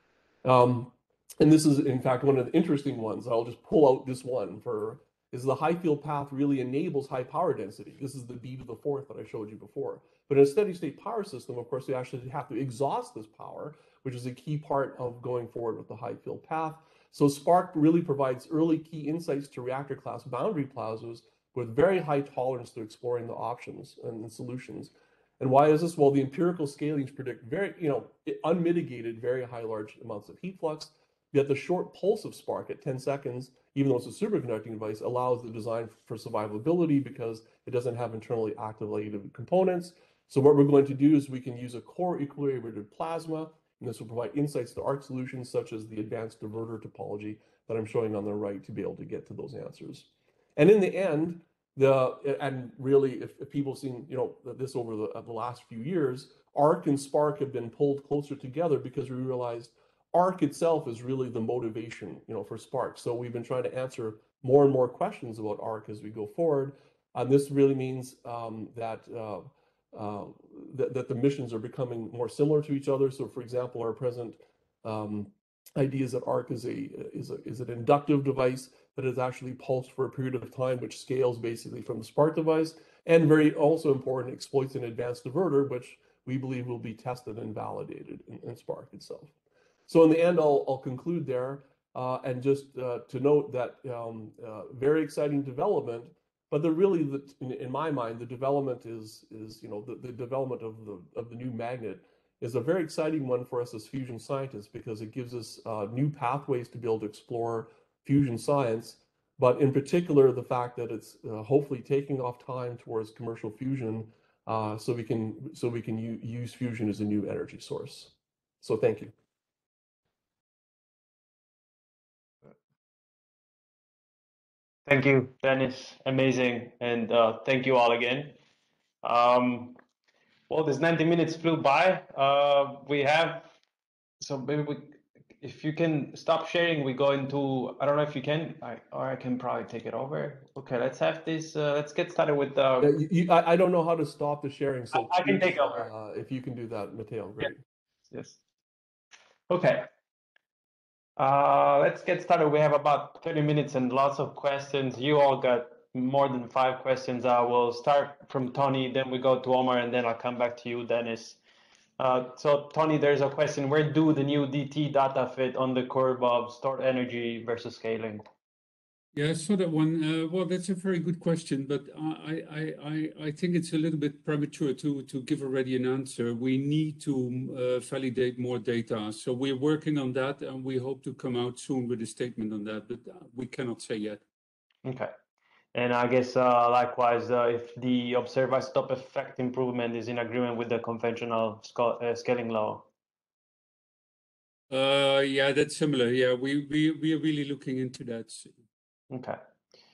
Um, and this is, in fact, one of the interesting ones. I'll just pull out this one for is the high field path really enables high power density. This is the B to the fourth that I showed you before. But in a steady state power system, of course, we actually have to exhaust this power, which is a key part of going forward with the high field path. So SPARC really provides early key insights to reactor class boundary plasmas with very high tolerance to exploring the options and solutions. And why is this? Well, the empirical scalings predict very, you know, unmitigated, very high large amounts of heat flux. Yet the short pulse of SPARC at 10 seconds even though it's a superconducting device, allows the design for survivability because it doesn't have internally activated components. So what we're going to do is we can use a core equilibrated plasma, and this will provide insights to ARC solutions such as the advanced divertor topology that I'm showing on the right to be able to get to those answers. And in the end, the and really, if, if people seen you know this over the, the last few years, ARC and SPARC have been pulled closer together because we realized ARC itself is really the motivation, you know, for SPARC. So we've been trying to answer more and more questions about ARC as we go forward. And this really means um, that, uh, uh, that, that the missions are becoming more similar to each other. So, for example, our present um, idea is that ARC is a is a is an inductive device that is actually pulsed for a period of time, which scales basically from the SPARC device, and very also important exploits an advanced divertor, which we believe will be tested and validated in, in SPARC itself. So in the end, I'll, I'll conclude there uh, and just uh, to note that um, uh, very exciting development, but the really, the, in, in, my mind, the development is, is you know, the, the development of the, of the new magnet is a very exciting one for us as fusion scientists because it gives us uh, new pathways to be able to explore fusion science, but in particular, the fact that it's uh, hopefully taking off time towards commercial fusion uh, so we can, so we can use fusion as a new energy source. So thank you. Thank you, Dennis. Amazing. And uh, thank you all again. Um, well, this 90 minutes flew by. Uh, we have, so maybe we, if you can stop sharing, we go into, I don't know if you can, I, or I can probably take it over. Okay, let's have this, uh, let's get started with the. Uh, you, I, I don't know how to stop the sharing, so. I, I can take over. Uh, if you can do that, Matteo. great. Yes. Okay. Uh, let's get started. We have about 30 minutes and lots of questions. You all got more than five questions. I will start from Tony, then we go to Omar, and then I'll come back to you, Dennis. Uh, so, Tony, there's a question. Where do the new DT data fit on the curve of stored energy versus scaling? Yeah, I saw that one. Uh, well, that's a very good question, but I, I, I, I think it's a little bit premature to, to give already an answer. We need to uh, validate more data. So we're working on that and we hope to come out soon with a statement on that, but uh, we cannot say yet. Okay. And I guess uh, likewise, uh, if the observed isotope effect improvement is in agreement with the conventional uh, scaling law. Uh, yeah, that's similar. Yeah, we, we, we are really looking into that. Okay.